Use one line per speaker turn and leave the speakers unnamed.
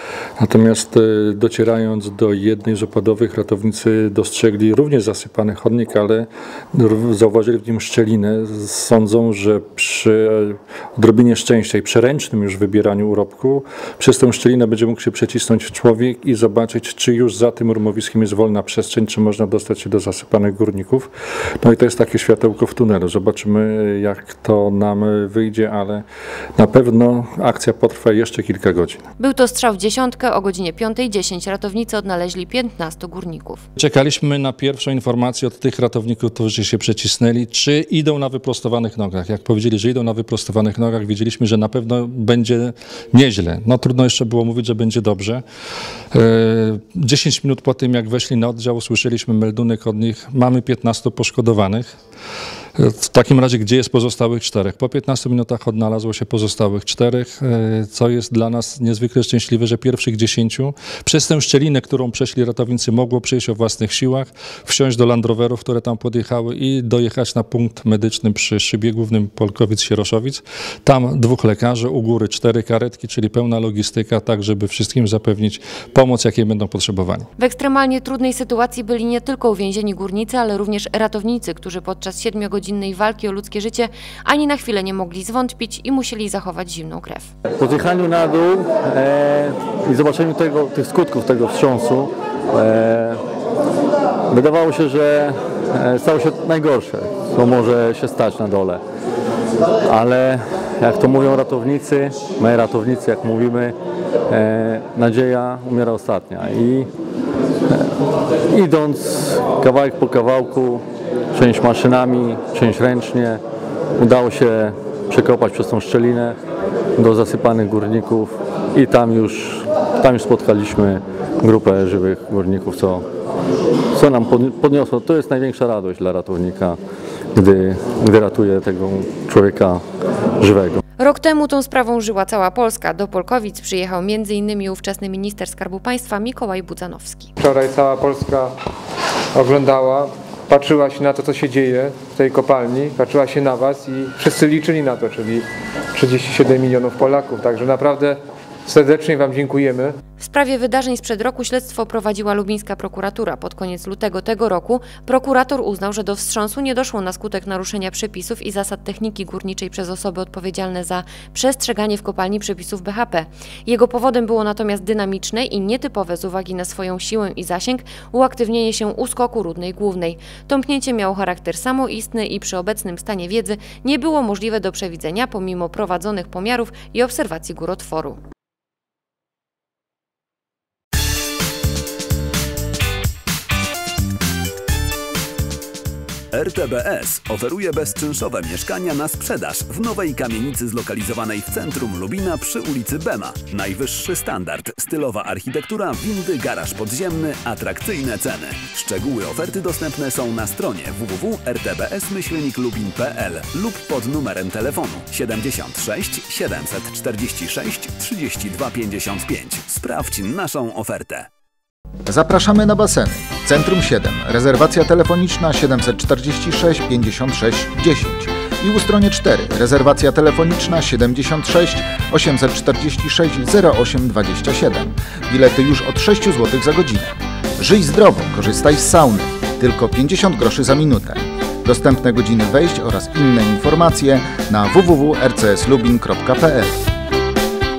Natomiast e, docierając do jednej z opadowych, ratownicy dostrzegli również zasypany chodnik, ale zauważyli w nim szczelinę. Sądzą, że przy odrobinie szczęścia i przeręcznym już wybieraniu urobku, przez tę szczelinę będzie mógł się przecisnąć człowiek i zobaczyć, czy już za tym urmowiskiem jest wolna przestrzeń, czy można dostać się do zasypanych górników. No i to jest takie światełko w tunelu. Zobaczymy, jak to nam wyjdzie, ale na pewno akcja potrwa jeszcze kilka godzin.
Był to strzał w dziesiątkę, o godzinie 5.10 ratownicy odnaleźli 15 górników.
Czekaliśmy na pierwszą informację od tych ratowników, którzy się przecisnęli, czy idą na wyprostowanych nogach. Jak powiedzieli, że idą na wyprostowanych nogach, wiedzieliśmy, że na pewno będzie nieźle. No trudno jeszcze było mówić, że będzie dobrze. E, 10 minut po tym, jak weszli na oddział, usłyszeliśmy meldunek od nich, mamy 15 poszkodowanych. W takim razie, gdzie jest pozostałych czterech? Po 15 minutach odnalazło się pozostałych czterech, e, co jest dla nas niezwykle szczęśliwe, że pierwszych dziesięciu przez tę szczelinę, którą przeszli ratownicy, mogło przejść o własnych siłach, wsiąść do Land Roverów, które tam podjechały i dojechać na punkt medyczny przy szybie głównym Polkowic-Sieroszowic. Tam dwóch lekarzy, u góry cztery karetki, czyli pełna logistyka, tak żeby wszystkim zapewnić pomoc, jakiej będą potrzebowani.
W ekstremalnie trudnej sytuacji byli nie tylko uwięzieni górnicy, ale również ratownicy, którzy podczas siedmiogodzinnej walki o ludzkie życie ani na chwilę nie mogli zwątpić i musieli zachować zimną krew.
Po zjechaniu na dół e, i zobaczeniu tego, tych skutków tego wstrząsu e, wydawało się, że e, stało się najgorsze, co może się stać na dole. Ale jak to mówią ratownicy, my ratownicy jak mówimy, e, nadzieja umiera ostatnia. I e, idąc kawałek po kawałku, część maszynami, część ręcznie, udało się przekopać przez tą szczelinę do zasypanych górników i tam już, tam już spotkaliśmy grupę żywych górników, co, co nam podni- podniosło. To jest największa radość dla ratownika, gdy, gdy ratuje tego człowieka żywego.
Rok temu tą sprawą żyła cała Polska. Do Polkowic przyjechał m.in. ówczesny minister Skarbu Państwa Mikołaj Budzanowski.
Wczoraj cała Polska oglądała, patrzyła się na to, co się dzieje w tej kopalni, patrzyła się na Was i wszyscy liczyli na to, czyli 37 milionów Polaków. Także naprawdę serdecznie Wam dziękujemy.
W sprawie wydarzeń sprzed roku śledztwo prowadziła lubińska prokuratura. Pod koniec lutego tego roku prokurator uznał, że do wstrząsu nie doszło na skutek naruszenia przepisów i zasad techniki górniczej przez osoby odpowiedzialne za przestrzeganie w kopalni przepisów BHP. Jego powodem było natomiast dynamiczne i nietypowe z uwagi na swoją siłę i zasięg uaktywnienie się uskoku Rudnej Głównej. Tąpnięcie miało charakter samoistny i przy obecnym stanie wiedzy nie było możliwe do przewidzenia pomimo prowadzonych pomiarów i obserwacji górotworu.
RTBS oferuje bezczynszowe mieszkania na sprzedaż w nowej kamienicy zlokalizowanej w centrum Lubina przy ulicy Bema. Najwyższy standard, stylowa architektura, windy, garaż podziemny, atrakcyjne ceny. Szczegóły oferty dostępne są na stronie www.rtbs-lubin.pl lub pod numerem telefonu 76 746 3255. Sprawdź naszą ofertę.
Zapraszamy na baseny. Centrum 7. Rezerwacja telefoniczna 746 56 10. i u stronie 4 rezerwacja telefoniczna 76 846 0827. Bilety już od 6 zł za godzinę. Żyj zdrowo, korzystaj z sauny. Tylko 50 groszy za minutę. Dostępne godziny wejść oraz inne informacje na www.rcslubin.pl